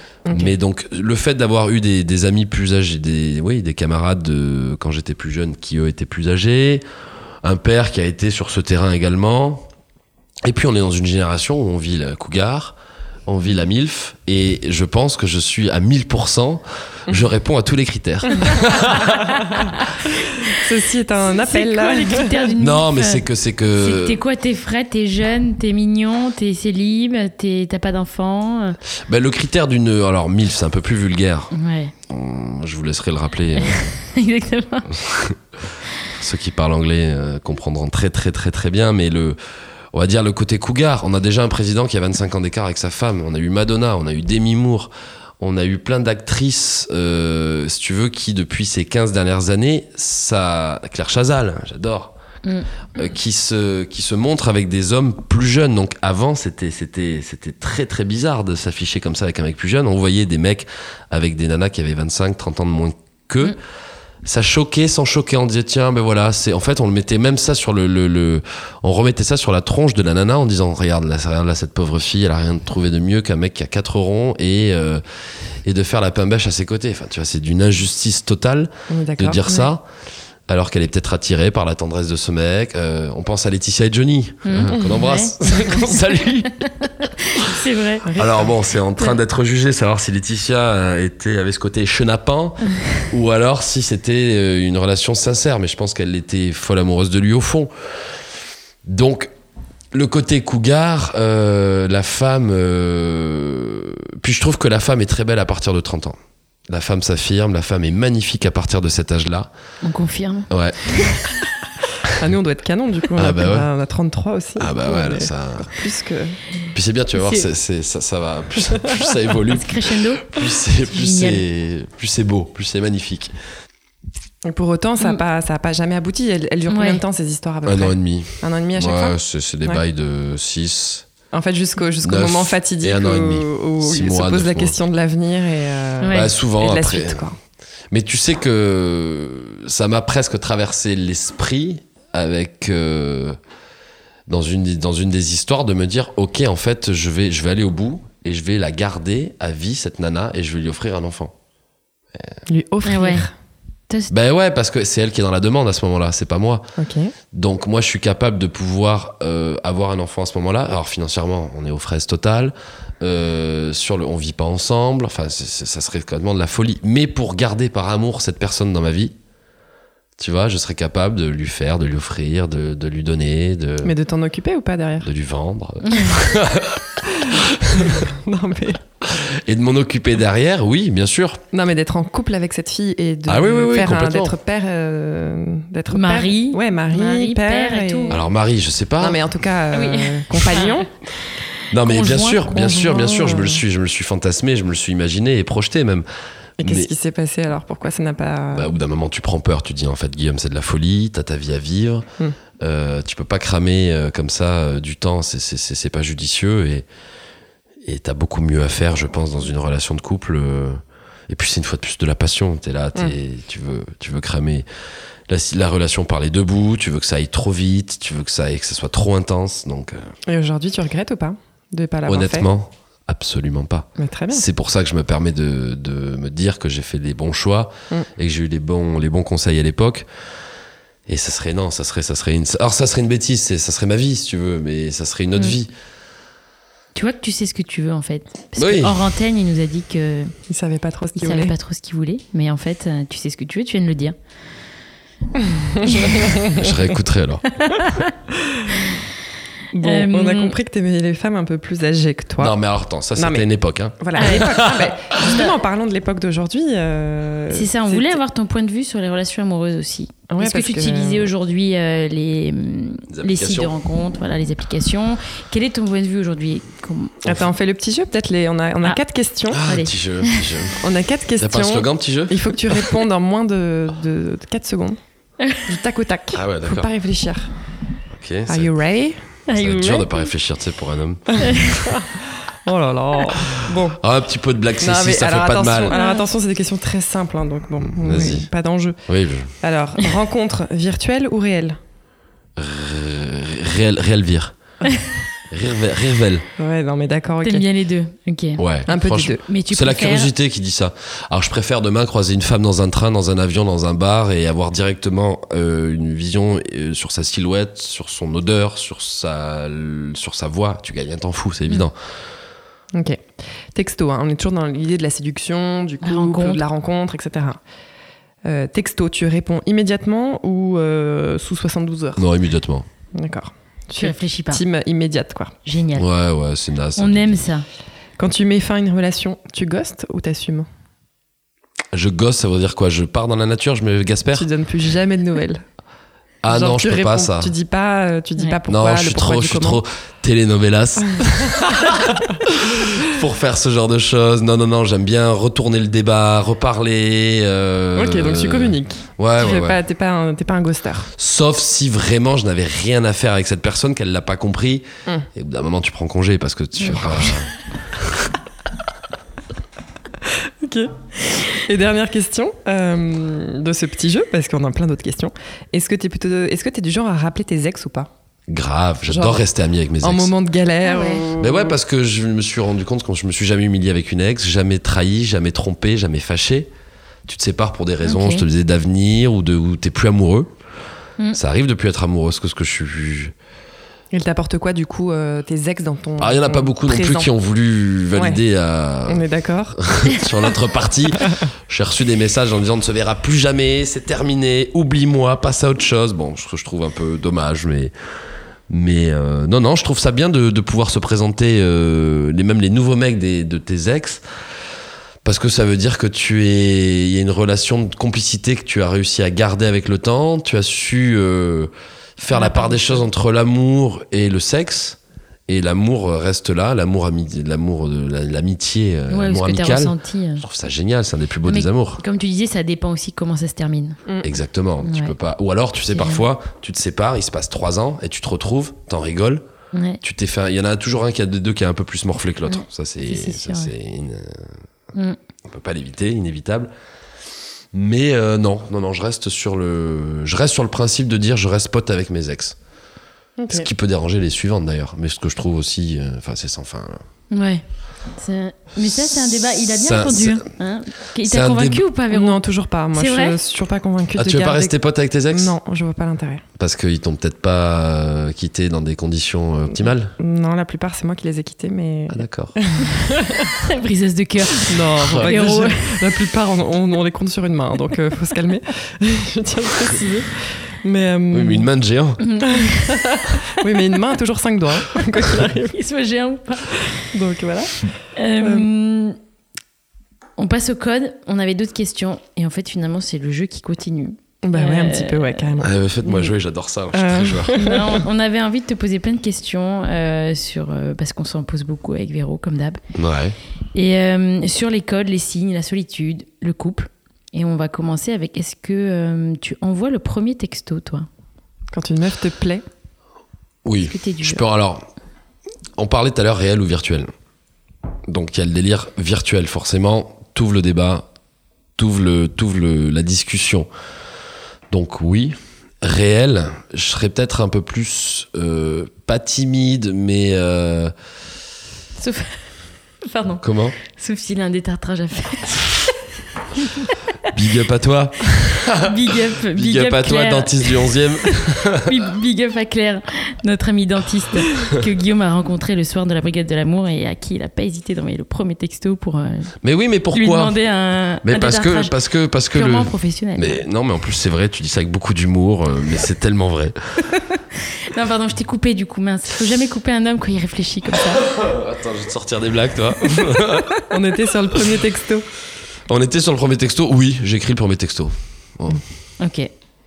Ok. Mais donc le fait d'avoir eu des, des amis plus âgés, des oui, des camarades de, quand j'étais plus jeune qui eux étaient plus âgés, un père qui a été sur ce terrain également. Et puis on est dans une génération où on vit la cougar, on vit la milf, et je pense que je suis à 1000%, je réponds à tous les critères. Ceci est un appel C'est quoi là. les critères d'une non, meuf euh, mais c'est que c'est que C'est- T'es quoi T'es frais, t'es jeune, t'es mignon, t'es célib, t'es- t'as pas d'enfant. euh, ben, le critère d'une alors milf c'est un peu plus vulgaire. Ouais, Hum, Je vous laisserai le rappeler. euh, exactement. Ceux qui parlent anglais euh, comprendront très très très très bien, mais le, on va dire le côté cougar. On a déjà un président qui a 25 ans d'écart avec sa femme. On a eu Madonna, on a eu Demi Moore, on a eu plein d'actrices, euh, si tu veux, qui depuis ces 15 dernières années, ça, Claire Chazal, j'adore. Mm. euh, qui se qui se montrent avec des hommes plus jeunes donc avant c'était c'était c'était très très bizarre de s'afficher comme ça avec un mec plus jeune on voyait des mecs avec des nanas qui avaient 25 30 ans de moins qu'eux Mm. ça choquait sans choquer. On disait tiens, ben voilà, c'est en fait on le mettait même ça sur le, le, le- on remettait ça sur la tronche de la nana en disant regarde là, regarde là cette pauvre fille, elle a rien trouvé de mieux qu'un mec qui a quatre ronds et euh, et de faire la pimbèche à ses côtés. Enfin tu vois, c'est d'une injustice totale On est de d'accord. dire ça. Alors qu'elle est peut-être attirée par la tendresse de ce mec. Euh, on pense à Laetitia et Johnny, Mmh. hein, qu'on embrasse, qu'on salue. C'est vrai. Alors bon, c'est en train d'être jugé, savoir si Laetitia euh, était, avait ce côté chenapin ou alors si c'était euh, une relation sincère. Mais je pense qu'elle était folle amoureuse de lui au fond. Donc, le côté cougar, euh, la femme. euh, Puis je trouve que la femme est très belle à partir de 30 ans. La femme s'affirme, la femme est magnifique à partir de cet âge-là. On confirme. Ouais. Ah, nous, on doit être canon, du coup. On, Ah, a, bah on a- ouais. on a 33 aussi. Ah bah ouais, là, ça. ça. Plus que. Puis c'est bien, tu vas voir, C'est- c'est- c'est- ça, ça va. Plus, plus ça évolue, Crescendo. plus c'est plus Génial. c'est plus c'est beau, plus c'est magnifique. Et pour autant, ça n'a Mm. pas, ça a pas jamais abouti. Elles, elles durent Ouais. combien de temps, ces histoires à peu Un près an et demi. Un an et demi à chaque Ouais, fois c'est c'est des Ouais. bails de 6. En fait, jusqu'au jusqu'au Neuf moment fatidique et un an et demi. où, où Six il mois, se pose neuf la mois. question de l'avenir et, euh, Ouais. Bah, et souvent de la après. suite. Quoi. Mais tu sais que ça m'a presque traversé l'esprit avec. euh, dans, une, dans une des histoires, de me dire Ok, en fait, je vais, je vais aller au bout et je vais la garder à vie, cette nana, et je vais lui offrir un enfant. Lui offrir. Ah ouais. Toi, c'est- Ben ouais, parce que c'est elle qui est dans la demande à ce moment-là, c'est pas moi. Ok. Donc moi, je suis capable de pouvoir euh, avoir un enfant à ce moment-là. Alors financièrement, on est aux fraises totales. Euh, sur le, on vit pas ensemble. Enfin, c'est- c'est- ça serait complètement de la folie. Mais pour garder par amour cette personne dans ma vie, tu vois, je serais capable de lui faire, de lui offrir, de, de lui donner, de, Mais de t'en occuper ou pas derrière de lui vendre euh, Non, mais, et de m'en occuper derrière. Oui, bien sûr. non, mais d'être en couple avec cette fille et de Ah oui, oui, oui, faire un- complètement. d'être père. euh, d'être Mari. père. Ouais, mari, Mari, père, père et et tout. Alors Marie, je sais pas. Non, mais en tout cas, Ah oui. euh, compagnon. Non, mais bien Conjoint, sûr, bien sûr, bien sûr. Je me le conjoint. suis, je me le suis fantasmé, je me le suis imaginé et projeté même. Et qu'est-ce Mais- qui s'est passé alors Pourquoi ça n'a pas. Bah, au bout d'un moment, tu prends peur. Tu dis, en fait, Guillaume, c'est de la folie. T'as ta vie à vivre. Hmm. Euh, tu peux pas cramer euh, comme ça euh, du temps. C'est- C'est c'est- c'est pas judicieux. Et et t'as beaucoup mieux à faire, je pense, dans une relation de couple. euh. Et puis, c'est une fois de plus de la passion. T'es là, t'es- tu, veux, tu veux cramer la, la relation par les deux bouts. Tu veux que ça aille trop vite. Tu veux que ça, aille, que ça soit trop intense. Donc, euh, Et aujourd'hui, tu regrettes ou pas de pas l'avoir fait honnêtement, absolument pas. Mais très bien. C'est pour ça que je me permets de, de me dire que j'ai fait les bons choix Mm. et que j'ai eu les bons, les bons conseils à l'époque. Et ça serait non, ça serait, ça serait une. Alors ça serait une bêtise, c'est- ça serait ma vie si tu veux, mais ça serait une autre Mm. vie. Tu vois que tu sais ce que tu veux en fait. Parce Oui. que hors antenne, il nous a dit que Il savait pas trop ce il qu'il savait voulait. pas trop ce qu'il voulait, mais en fait, euh, tu sais ce que tu veux, tu viens de le dire. je réécouterai alors. Bon, Euh, on a compris que t'aimais les femmes un peu plus âgées que toi. Non mais alors attends, ça Non, c'était mais- une époque. Hein. Voilà, à l'époque. Ah, bah, justement, en parlant de l'époque d'aujourd'hui. euh, c'est ça, on c'est- voulait avoir ton point de vue sur les relations amoureuses aussi. Ouais, Est-ce que parce tu utilisais aujourd'hui euh, les, hum, Les les sites de applications. rencontres, voilà, les applications Quel est ton point de vue aujourd'hui Comment- Attends, on fait le petit jeu. Peut-être les. On a, on a Ah. quatre questions. Ah Allez. petit jeu, petit jeu. On a quatre T'as pas un questions. slogan petit jeu Il faut que tu répondes en moins de, de, 4 secondes. Du tac au tac. Ah ouais Faut d'accord. pas réfléchir. Ok. Ça, Are you ready ça va Ah, être ouais. dur de pas réfléchir, tu sais, pour un homme. Oh là là. Bon. Ah, un petit peu de blague Non, mais sexiste, ça fait alors, pas de attention, mal. alors attention, c'est des questions très simples, hein, donc bon, Mm, vas-y. pas d'enjeu. Oui. je- Alors, rencontre virtuelle ou réelle Ré- Réel, réel vire. Réel, réel. Ouais, non mais d'accord, ok. T'aimes bien les deux, ok. Ouais. Un peu des franchement- deux. Mais tu C'est la préfères- curiosité qui dit ça. Alors je préfère demain croiser une femme dans un train, dans un avion, dans un bar et avoir directement euh, une vision euh, sur sa silhouette, sur son odeur, sur sa, sur sa voix. Tu gagnes un temps fou, Mm. c'est évident. Ok. Texto, hein, on est toujours dans l'idée de la séduction, du couple, rencontre. de la rencontre, etc. Euh, texto, tu réponds immédiatement ou euh, sous 72 heures Non, immédiatement. D'accord. Tu réfléchis pas. Team immédiate, quoi. Génial. Ouais, ouais, c'est naze. On aime ça. Quand tu mets fin à une relation, tu ghostes ou t'assumes Je gosse, ça veut dire quoi Je pars dans la nature, je me gaspère Tu donnes plus jamais de nouvelles. Ah Genre, non, tu je peux réponds- pas ça. Tu dis pas, euh, tu dis Ouais. pas pourquoi, non, je le suis pourquoi trop, du je suis comment. trop telenovelas pour faire ce genre de choses. Non, non, non, j'aime bien retourner le débat, reparler. euh, Ok, donc tu communiques. Ouais, tu ouais, fais ouais. pas, t'es pas, un- t'es pas un ghoster. Sauf si vraiment je n'avais rien à faire avec cette personne, qu'elle l'a pas compris. Mm. Et au bout d'un moment, tu ah, prends congé parce Hmm. que tu. fais pas- Ok. Et dernière question euh, de ce petit jeu, parce qu'on a plein d'autres questions. Est-ce que tu es plutôt, est-ce que t'es du genre à rappeler tes ex ou pas Grave, j'adore Genre, rester ami avec mes ex. En moment de galère. Ah ouais. ou- Mais ouais, parce que je me suis rendu compte que je me suis jamais humilié avec une ex, jamais trahi, jamais trompé, jamais fâché. Tu te sépares pour des raisons, Ok. je te le disais, d'avenir ou de où t'es plus amoureux. Hmm. Mm. Ça arrive de plus être amoureux, parce que ce que je suis. Il t'apporte quoi du coup euh, tes ex dans ton. Ah, il y en a ton pas beaucoup non plus Hmm. présent qui ont voulu valider euh, à- On est d'accord. sur notre partie. J'ai reçu des messages en disant ne se verra plus jamais, c'est terminé, oublie-moi, passe à autre chose. Bon, ce que je trouve un peu dommage, mais. Mais euh, non, non, je trouve ça bien de, de pouvoir se présenter, euh, les, même les nouveaux mecs des- de tes ex, parce que ça veut dire que tu es. Il y a une relation de complicité que tu as réussi à garder avec le temps, tu as su euh, faire la part des choses entre l'amour et le sexe. Et l'amour reste là, l'amour ami- l'amour de la- l'amitié, euh, Ouais, l'amour ce que t'as amical. ressenti. euh. Je trouve ça génial, c'est un des plus beaux Mais- des amours. Comme tu disais, ça dépend aussi comment ça se termine. Exactement, tu Ouais. peux pas. Ou alors, tu sais, C'est- parfois, tu te sépares, il se passe trois ans et tu te retrouves, t'en rigoles, Ouais. tu t'es fait. Il y en a toujours un qui a des deux qui est un peu plus morflé que l'autre. Ouais. Ça, c'est. Si, Mm. c'est ça, sûr, c'est une- Mm. On peut pas l'éviter, inévitable. Mais euh, non, non, non, je reste sur le. Je reste sur le principe de dire je reste pote avec mes ex. Ok. Ce qui peut déranger les suivantes d'ailleurs. Mais ce que je trouve aussi. euh, Enfin, c'est sans fin. Ouais. C'est- Mais ça, c'est un débat. Il a bien Ça, répondu. hein. Il c'est t'a un convaincu débat- ou pas, Véro Non, toujours pas. Moi, C'est je vrai suis toujours pas convaincue Ah, de tu veux pas garder- rester pote avec tes ex Non, je vois pas l'intérêt. Parce qu'ils t'ont peut-être pas euh, quitté dans des conditions euh, optimales Non, la plupart, c'est moi qui les ai quittés, mais. Ah, d'accord. Briseuse de cœur. Non, faut pas Héros. exagérer. La plupart, on, on- on les compte sur une main, donc euh, faut se calmer. je tiens à le préciser. Mais, euh, Oui, mais une main de géant. oui, mais une main a toujours cinq doigts, hein, quoi qu'il arrive. Qu'il soit géant ou pas. Donc voilà. Euh, On passe au code. On avait d'autres questions. Et en fait, finalement, c'est le jeu qui continue. Bah ouais, un Euh, petit peu, ouais, carrément. Ah, mais Mm. Faites-moi jouer, j'adore ça. Je suis Euh. très joueur. Non, on avait envie de te poser plein de questions euh, sur euh, parce qu'on s'en pose beaucoup avec Véro, comme d'hab. Ouais. Et euh, sur les codes, les signes, la solitude, le couple. Et on va commencer avec est-ce que euh, tu envoies le premier texto, toi Quand une meuf te plaît, Oui. Est-ce que t'es du Je peux alors. On parlait tout à l'heure réel ou virtuel. Donc il y a le délire virtuel forcément. T'ouvres le débat, t'ouvres le, t'ouvres le- la discussion. Donc oui, réel. Je serais peut-être un peu plus euh, pas timide, mais euh, Sauf... Pardon. comment Sauf s'il a un détartrage à faire. Big up à toi. Big up, big, Big, up, à toi, Claire. dentiste du 11e. Oui, Big up à Claire, notre amie dentiste que Guillaume a rencontré le soir de la Brigade de l'amour et à qui il n'a pas hésité d'envoyer le premier texto pour euh, mais oui, mais lui pourquoi demander un, Mais un parce que détartrage parce que parce que le purement professionnel. Mais non, mais en plus c'est vrai, tu dis ça avec beaucoup d'humour, euh, mais c'est tellement vrai. Non, pardon, je t'ai coupé du coup, mince. Faut jamais couper un homme quand il réfléchit comme ça. Euh, Attends, je vais te sortir des blagues, toi. on était sur le premier texto. On était sur le premier texto. Oui, j'écris le premier texto. Ok. Euh,